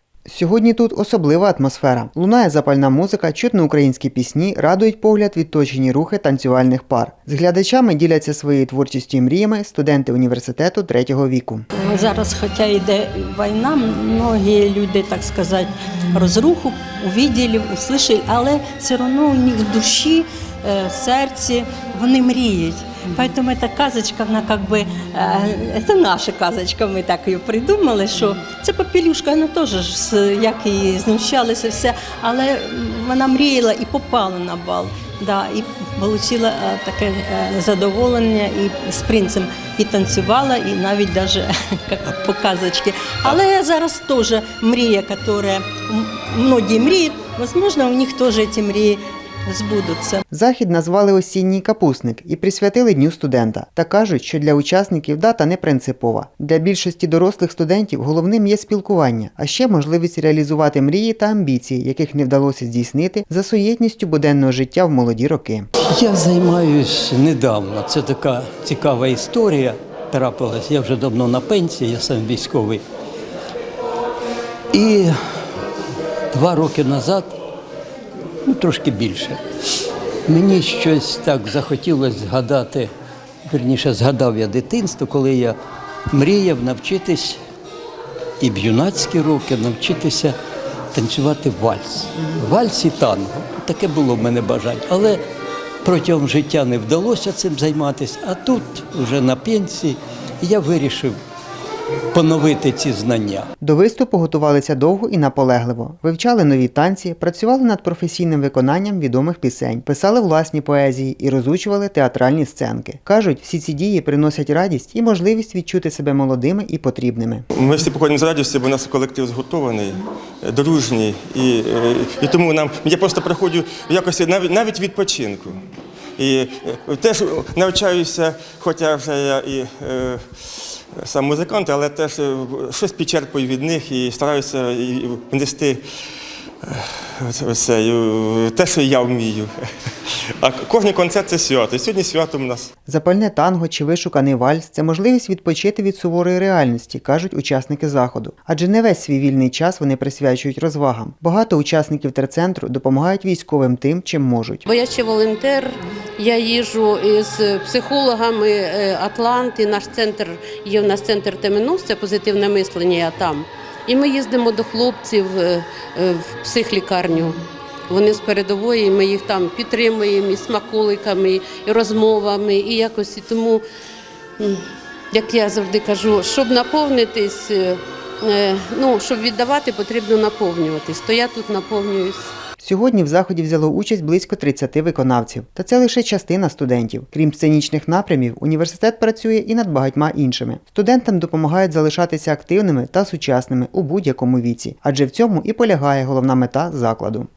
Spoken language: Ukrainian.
Сьогодні тут особлива атмосфера. Лунає запальна музика, чутно українські пісні, радують погляд відточені рухи танцювальних пар. З глядачами діляться своєю творчістю і мріями студенти університету третього віку. Зараз, хоча йде війна, многі люди, так сказати, розруху увиділи, услышали, але все одно у них в душі, е, в серці вони мріють. Поэтому эта казочка, вона как бы, э, це наша казочка, ми так її придумали, що це попелюшка, вона теж, як її знущалися, все, але вона мріяла і попала на бал. Да, І отримала э, таке э, задоволення і з принцем і танцювала, і навіть даже як по казочці. Але зараз теж мрія, яка многі мріють, можливо, у них теж ці мрії збудуться. Захід назвали осінній капусник і присвятили Дню студента. Та кажуть, що для учасників дата не принципова. Для більшості дорослих студентів головним є спілкування, а ще можливість реалізувати мрії та амбіції, яких не вдалося здійснити за суєтністю буденного життя в молоді роки. Я займаюсь недавно. Це така цікава історія трапилась. Я вже давно на пенсії, я сам військовий. І два роки назад, ну трошки більше, мені щось так захотілося згадати, верніше згадав я дитинство, коли я мріяв навчитись і в юнацькі роки навчитися танцювати вальс. Вальс і танго. Таке було в мене бажання. Але протягом життя не вдалося цим займатися. А тут, вже на пенсії, я вирішив поновити ці знання. До виступу готувалися довго і наполегливо, вивчали нові танці, працювали над професійним виконанням відомих пісень, писали власні поезії і розучували театральні сценки. Кажуть, всі ці дії приносять радість і можливість відчути себе молодими і потрібними. Ми всі походимо з радістю, бо у нас колектив згуртований, дружній. І, е, і тому нам я просто приходжу в якості навіть навіть відпочинку. І е, теж навчаюся, хоча вже я і е, сам музикант, але теж е, щось підчерпую від них і стараюся і те, що я вмію. А кожен концерт це свято. І сьогодні свято в нас. Запальне танго чи вишуканий вальс це можливість відпочити від суворої реальності, кажуть учасники заходу. Адже не весь свій вільний час вони присвячують розвагам. Багато учасників терцентру допомагають військовим тим, чим можуть. Бо я ще волонтер, я їжу з психологами е, Атланти. Наш центр є в нас центр Теменус, це позитивне мислення, я там. І ми їздимо до хлопців е, е, в психлікарню. Вони з передової, ми їх там підтримуємо і смаколиками, і розмовами, і якось і тому, як я завжди кажу, щоб наповнитись, е, ну, щоб віддавати, потрібно наповнюватись. То я тут наповнююсь. Сьогодні в заході взяло участь близько 30 виконавців. Та це лише частина студентів. Крім сценічних напрямів, університет працює і над багатьма іншими. Студентам допомагають залишатися активними та сучасними у будь-якому віці, адже в цьому і полягає головна мета закладу.